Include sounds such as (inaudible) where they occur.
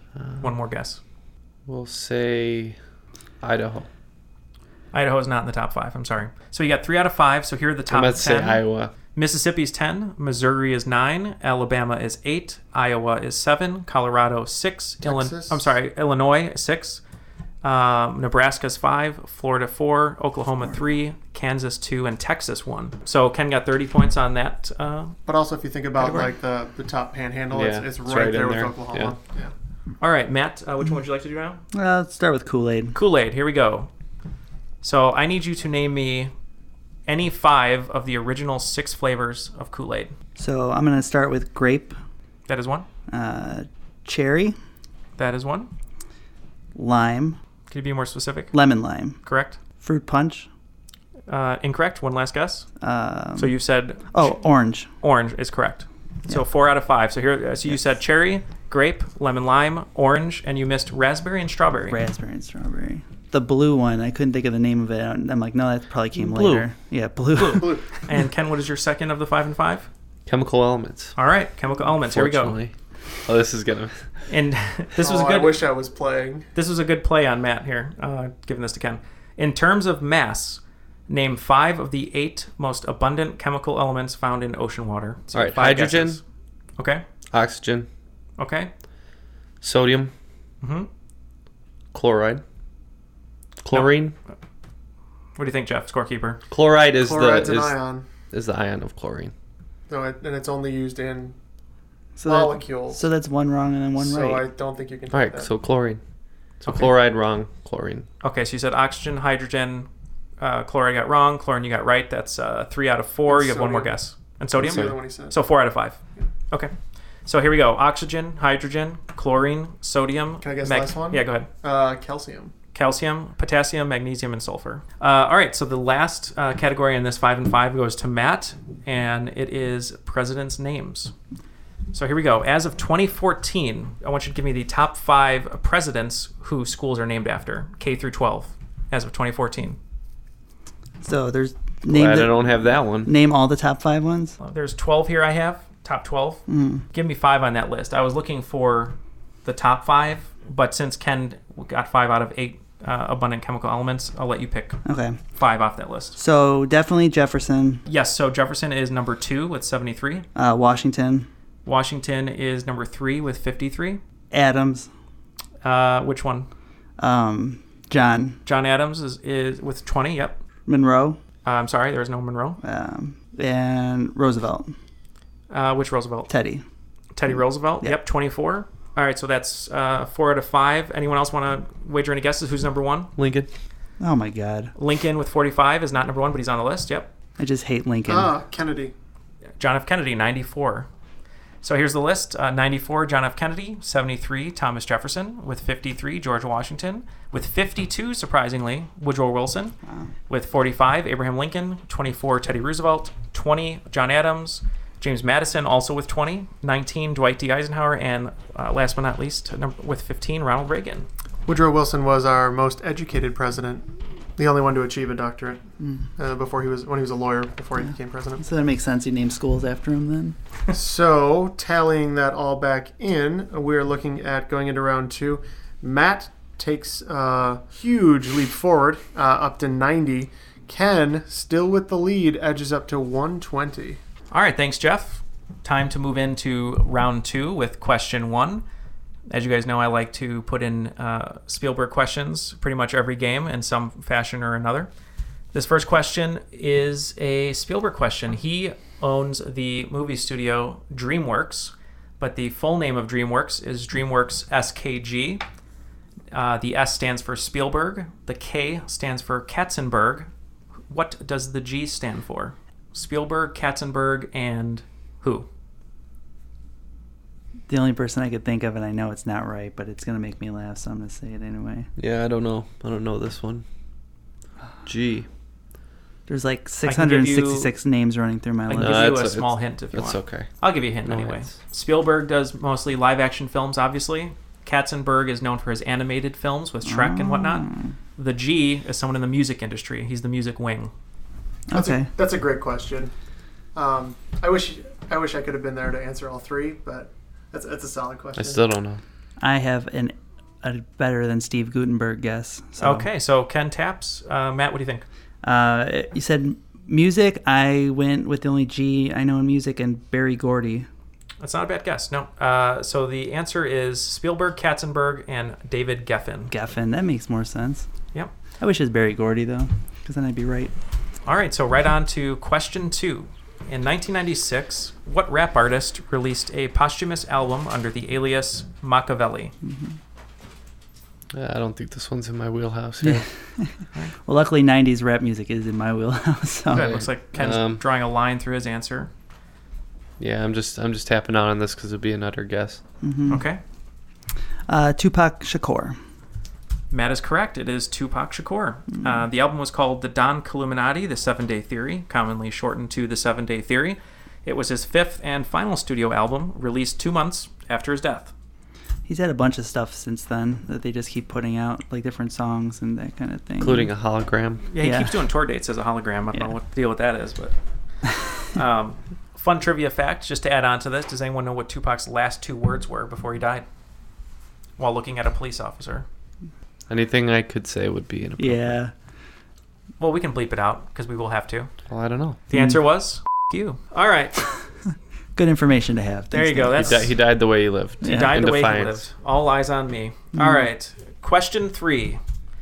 Uh, One more guess. We'll say Idaho. Idaho is not in the top five. I'm sorry. So you got three out of five. So here are the top I'm about to say ten. Iowa. Mississippi is 10, Missouri is 9, Alabama is 8, Iowa is 7, Colorado 6, Illinois Texas. I'm sorry, Illinois 6, um, Nebraska is 5, Florida 4, Oklahoma 3, Kansas 2, and Texas 1. So Ken got 30 points on that. Uh, But also, if you think about like the, the top panhandle, it's, Yeah, it's it's right, right there in with there. Oklahoma. Yeah. all right, Matt, uh, which one would you like to do now? Uh, let's start with Kool Aid. Kool Aid, here we go. So I need you to name me any five of the original six flavors of Kool Aid. So I'm gonna start with grape, That is one. uh, cherry, That is one. lime, Can you be more specific? lemon lime, Correct? fruit punch. Uh, incorrect. One last guess. Um, So you said oh, orange. orange is correct. So four out of five. So here, uh, so you said cherry, grape, lemon lime, orange, and you missed raspberry and strawberry. raspberry and strawberry. The blue one, I couldn't think of the name of it. I'm I'm like, no, that probably came Blue. (laughs) later. Yeah, blue. Blue. And Ken, what is your second of the five and five? Chemical elements. All right, chemical elements. Here we go. fortunately. Oh, this is gonna. And (laughs) this was Oh, a good. I wish I was playing. This was a good play on Matt here, uh, giving this to Ken. In terms of mass, name five of the eight most abundant chemical elements found in ocean water. So All right, five hydrogen, guesses. Okay, oxygen, okay. sodium, Mhm. chloride, chlorine. What do you think, Jeff, scorekeeper? Chloride is Chloride's the an is, ion. is the ion of chlorine. No, it, and it's only used in. So Molecules. so that's one wrong and then one so right. I don't think you can. All right, take that. so chlorine. So chloride wrong, chlorine. Okay, so you said oxygen, hydrogen, uh, chloride got wrong, chlorine you got right. That's uh, three out of four. you have one more sodium. guess. And sodium? the other one he said. So four out of five. Okay. So here we go. Oxygen, hydrogen, chlorine, sodium. Can I guess last one? Yeah, go ahead. uh, calcium. calcium, potassium, magnesium, and sulfur. Uh, all right, so the last uh, category in this five and five goes to Matt, and it is presidents' names. So here we go. As of 2014, I want you to give me the top five presidents who schools are named after, K through 12, as of 2014. So there's name Glad the, I don't have that one. name all the top five ones. Uh, There's 12 here I have, top 12. Mm. Give me five on that list. I was looking for the top five, but since Ken got five out of eight uh, abundant chemical elements, I'll let you pick Okay. five off that list. So definitely Jefferson, Yes, so Jefferson is number two with 73. uh, Washington, Washington is number three with 53. Adams, Uh, which one? um, John John Adams is, is with 20, yep. Monroe, Uh, I'm sorry, there is no Monroe. um, and Roosevelt, Uh, which Roosevelt? Teddy. Teddy Roosevelt, yep, 24. All right, so that's uh, four out of five. Anyone else want to wager any guesses? Who's number one? Lincoln. Oh my God, Lincoln with 45 is not number one, but he's on the list, yep. I just hate Lincoln. Ah, Kennedy. John F. Kennedy, 94. So here's the list uh, 94, John F. Kennedy, 73, Thomas Jefferson, with 53, George Washington, with 52, surprisingly, Woodrow Wilson, with 45, Abraham Lincoln, 24, Teddy Roosevelt, 20, John Adams, James Madison, also with 20, 19, Dwight D. Eisenhower, and uh, last but not least, number, with 15, Ronald Reagan. Woodrow Wilson was our most educated president, the only one to achieve a doctorate uh, before he was when he was a lawyer before he became president. Mm. So that makes sense. You name schools after him then. (laughs) So tallying that all back in, we are looking at going into round two. Matt takes a huge leap forward, uh, up to 90. Ken, still with the lead, edges up to 120. All right, thanks, Jeff. Time to move into round two with question one. As you guys know, I like to put in uh, Spielberg questions pretty much every game in some fashion or another. This first question is a Spielberg question. He owns the movie studio DreamWorks, but the full name of DreamWorks is DreamWorks SKG. Uh, the S stands for Spielberg, the K stands for Katzenberg. What does the G stand for? Spielberg, Katzenberg, and who? The only person I could think of, and I know it's not right, but it's gonna make me laugh, so I'm gonna say it anyway. Yeah, I don't know. I don't know this one. G. There's like can give you- 666 names running through my I list. No, can give you a it's- small it's- hint if you that's want. okay. I'll give you a hint anyway. it's- Spielberg does mostly live action films, obviously. Katzenberg is known for his animated films with Shrek and whatnot. Mm. The G is someone in the music industry. He's the music wing. That's Okay. A, that's a great question. Um, I wish I wish I could have been there to answer all three, but that's that's a solid question. I still don't know. I have an a better than Steve Gutenberg guess. So, Okay, so Ken Taps. Uh, Matt, what do you think? Uh, you said music. I went with the only G I know in music and Barry Gordy. That's not a bad guess. No. Uh, so the answer is Spielberg, Katzenberg, and David Geffen. Geffen. That makes more sense. Yep. I wish it was Barry Gordy though, because then I'd be right. All right, so right on to question two. In 1996, what rap artist released a posthumous album under the alias Machiavelli? Yeah, I don't think this one's in (laughs) my wheelhouse here. Well, luckily '90s rap music is in my wheelhouse. (laughs) So It looks like Ken's Um, drawing a line through his answer. yeah, I'm just I'm just tapping out on this because it'd be an utter guess. Okay. Mm-hmm. uh, Tupac Shakur. Matt is correct. It is Tupac Shakur. Uh, the album was called The Don Columinati, The Seven Day Theory, commonly shortened to The Seven Day Theory. It was his fifth and final studio album, released two months after his death. He's had a bunch of stuff since then that they just keep putting out, like different songs and that kind of thing. Including a hologram. Yeah, he Yeah. keeps doing tour dates as a hologram. I don't know Yeah. what the deal with that is, but. Um, Fun trivia fact, just to add on to this, does anyone know what Tupac's last two words were before he died? While looking at a police officer. Anything I could say would be inappropriate. Yeah. Well, we can bleep it out because we will have to. Well, I don't know. The answer was F- you. All right, Good information to have. there Thanks, you go. He, That's di- he died the way he lived. He died In the way he defiance. lived. All eyes on me. All right. Question three.